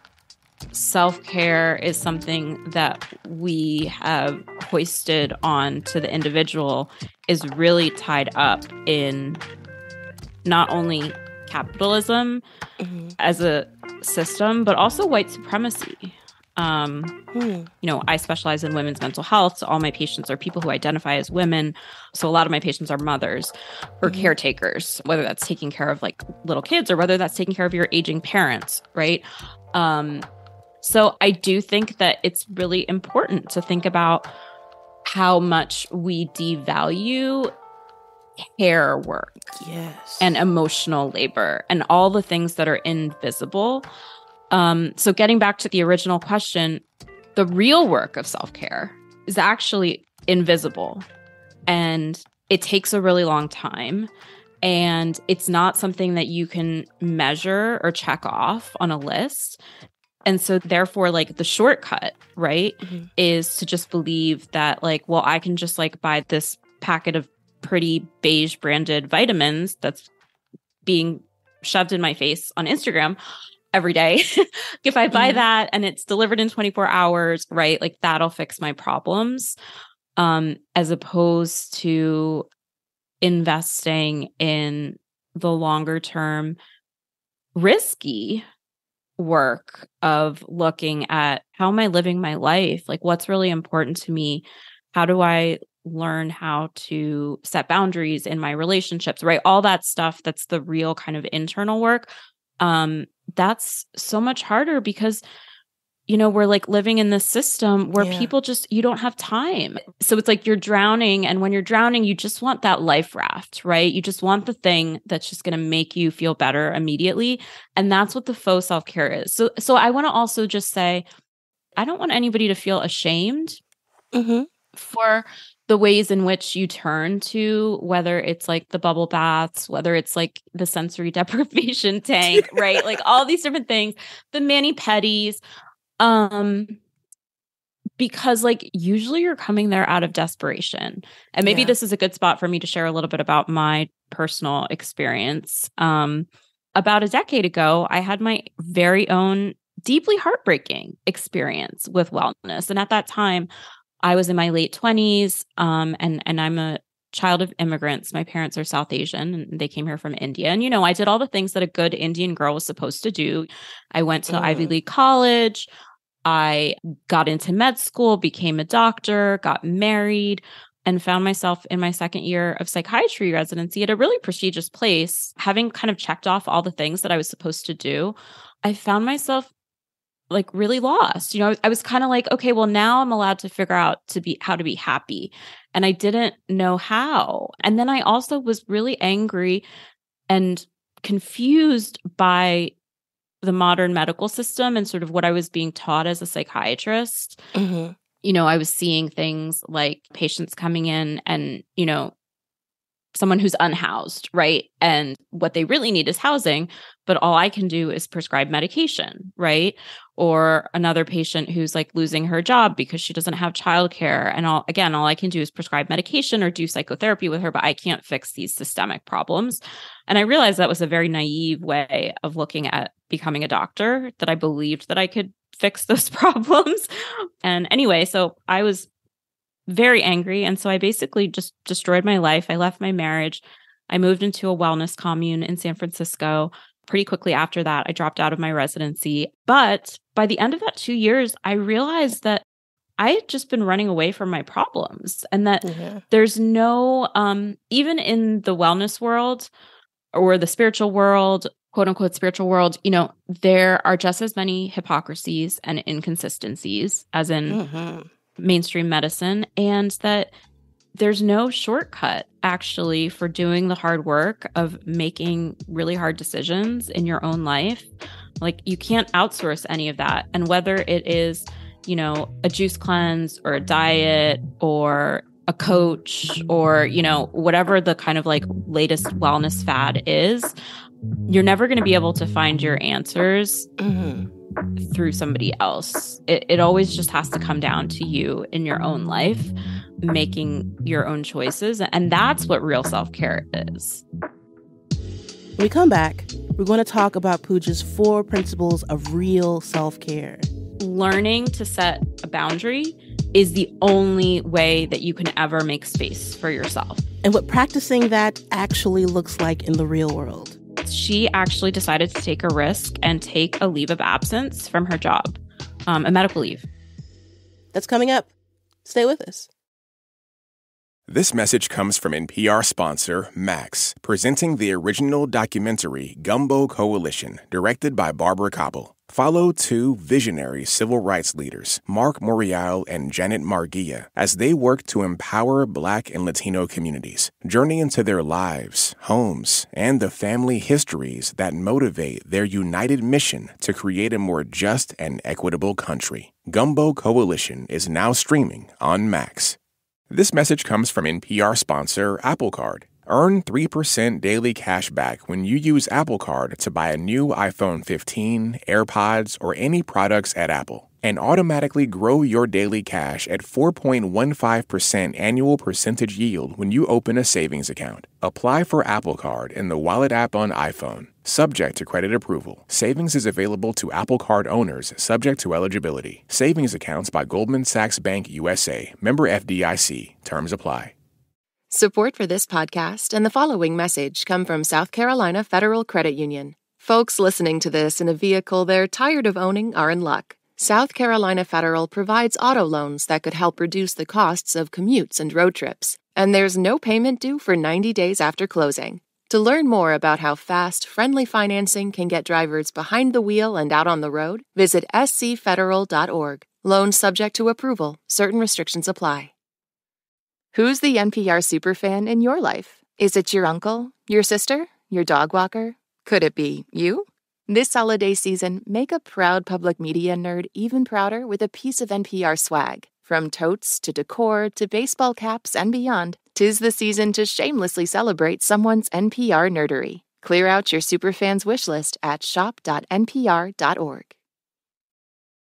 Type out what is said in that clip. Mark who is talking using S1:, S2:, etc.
S1: self care is something that we have hoisted on to the individual is really tied up in not only capitalism
S2: Mhm.
S1: as a system, but also white supremacy. Um,
S2: Mm.
S1: you know, I specialize in women's mental health. So all my patients are people who identify as women. So a lot of my patients are mothers or
S2: Mhm.
S1: caretakers, whether that's taking care of like little kids or whether that's taking care of your aging parents, right? Um, so I do think that it's really important to think about how much we devalue care work
S2: Yes.
S1: and emotional labor and all the things that are invisible. Um, so, getting back to the original question, the real work of self care is actually invisible and it takes a really long time. And it's not something that you can measure or check off on a list. And so, therefore, like the shortcut, right, mm-hmm. is to just believe that, like, well, I can just like buy this packet of pretty beige branded vitamins that's being shoved in my face on Instagram every day. if I buy mm-hmm. that and it's delivered in 24 hours, right, like that'll fix my problems. Um, as opposed to investing in the longer term risky work of looking at how am I living my life? Like, what's really important to me? How do I learn how to set boundaries in my relationships, right? All that stuff that's the real kind of internal work. Um, that's so much harder because you know, we're like living in this system where yeah. people just, you don't have time. So it's like you're drowning. And when you're drowning, you just want that life raft, right? You just want the thing that's just going to make you feel better immediately. And that's what the faux self care is. So, so I want to also just say, I don't want anybody to feel ashamed mm-hmm. for the ways in which you turn to whether it's like the bubble baths whether it's like the sensory deprivation tank right like all these different things the mani pedis um because like usually you're coming there out of desperation. And maybe yeah. this is a good spot for me to share a little bit about my personal experience. Um about a decade ago, I had my very own deeply heartbreaking experience with wellness. And at that time, I was in my late 20s um and and I'm a child of immigrants. My parents are South Asian and they came here from India. And, you know, I did all the things that a good Indian girl was supposed to do. I went to mm. Ivy League college. I got into med school, became a doctor, got married, and found myself in my second year of psychiatry residency at a really prestigious place. Having kind of checked off all the things that I was supposed to do, I found myself like really lost. You know, I was kind of like, okay, well now I'm allowed to figure out to be how to be happy. And I didn't know how. And then I also was really angry and confused by the modern medical system and sort of what I was being taught as a psychiatrist. Mm-hmm. You know, I was seeing things like patients coming in and, you know, someone who's unhoused, right? And what they really need is housing, but all I can do is prescribe medication, right? Or another patient who's like losing her job because she doesn't have childcare. And all again, all I can do is prescribe medication or do psychotherapy with her, but I can't fix these systemic problems. And I realized that was a very naive way of looking at becoming a doctor, that I believed that I could fix those problems. And anyway, so I was very angry. And so I basically just destroyed my life. I left my marriage. I moved into a wellness commune in San Francisco. Pretty quickly after that, I dropped out of my residency. But by the end of that two years, I realized that I had just been running away from my problems and that mm-hmm. there's no, um, even in the wellness world or the spiritual world, quote unquote spiritual world, you know, there are just as many hypocrisies and inconsistencies as in mm-hmm mainstream medicine and that there's no shortcut actually for doing the hard work of making really hard decisions in your own life. Like you can't outsource any of that. And whether it is, you know, a juice cleanse or a diet or a coach or, you know, whatever the kind of like latest wellness fad is, you're never going to be able to find your answers mm-hmm through somebody else. It, it always just has to come down to you in your own life, making your own choices. And that's what real self care is.
S2: When we come back, we're going to talk about Pooja's four principles of real self care.
S1: Learning to set a boundary is the only way that you can ever make space for yourself.
S2: And what practicing that actually looks like in the real world
S1: she actually decided to take a risk and take a leave of absence from her job, um, a medical leave.
S2: That's coming up. Stay with us.
S3: This message comes from NPR sponsor Max, presenting the original documentary Gumbo Coalition, directed by Barbara Kopple. Follow two visionary civil rights leaders, Mark Morial and Janet Murguía, as they work to empower Black and Latino communities. Journey into their lives, homes, and the family histories that motivate their united mission to create a more just and equitable country. Gumbo Coalition is now streaming on Max. This message comes from NPR sponsor Apple Card. Earn 3% daily cash back when you use Apple Card to buy a new iPhone 15, AirPods, or any products at Apple. And automatically grow your daily cash at 4.15% annual percentage yield when you open a savings account. Apply for Apple Card in the Wallet app on iPhone. Subject to credit approval. Savings is available to Apple Card owners subject to eligibility. Savings accounts by Goldman Sachs Bank USA. Member FDIC. Terms apply.
S4: Support for this podcast and the following message come from South Carolina Federal Credit Union. Folks listening to this in a vehicle they're tired of owning are in luck. South Carolina Federal provides auto loans that could help reduce the costs of commutes and road trips. And there's no payment due for 90 days after closing. To learn more about how fast, friendly financing can get drivers behind the wheel and out on the road, visit scfederal.org. Loan subject to approval, certain restrictions apply. Who's the NPR superfan in your life? Is it your uncle, your sister, your dog walker? Could it be you? This holiday season, make a proud public media nerd even prouder with a piece of NPR swag. From totes to decor to baseball caps and beyond, tis the season to shamelessly celebrate someone's NPR nerdery. Clear out your superfans wish list at shop.npr.org.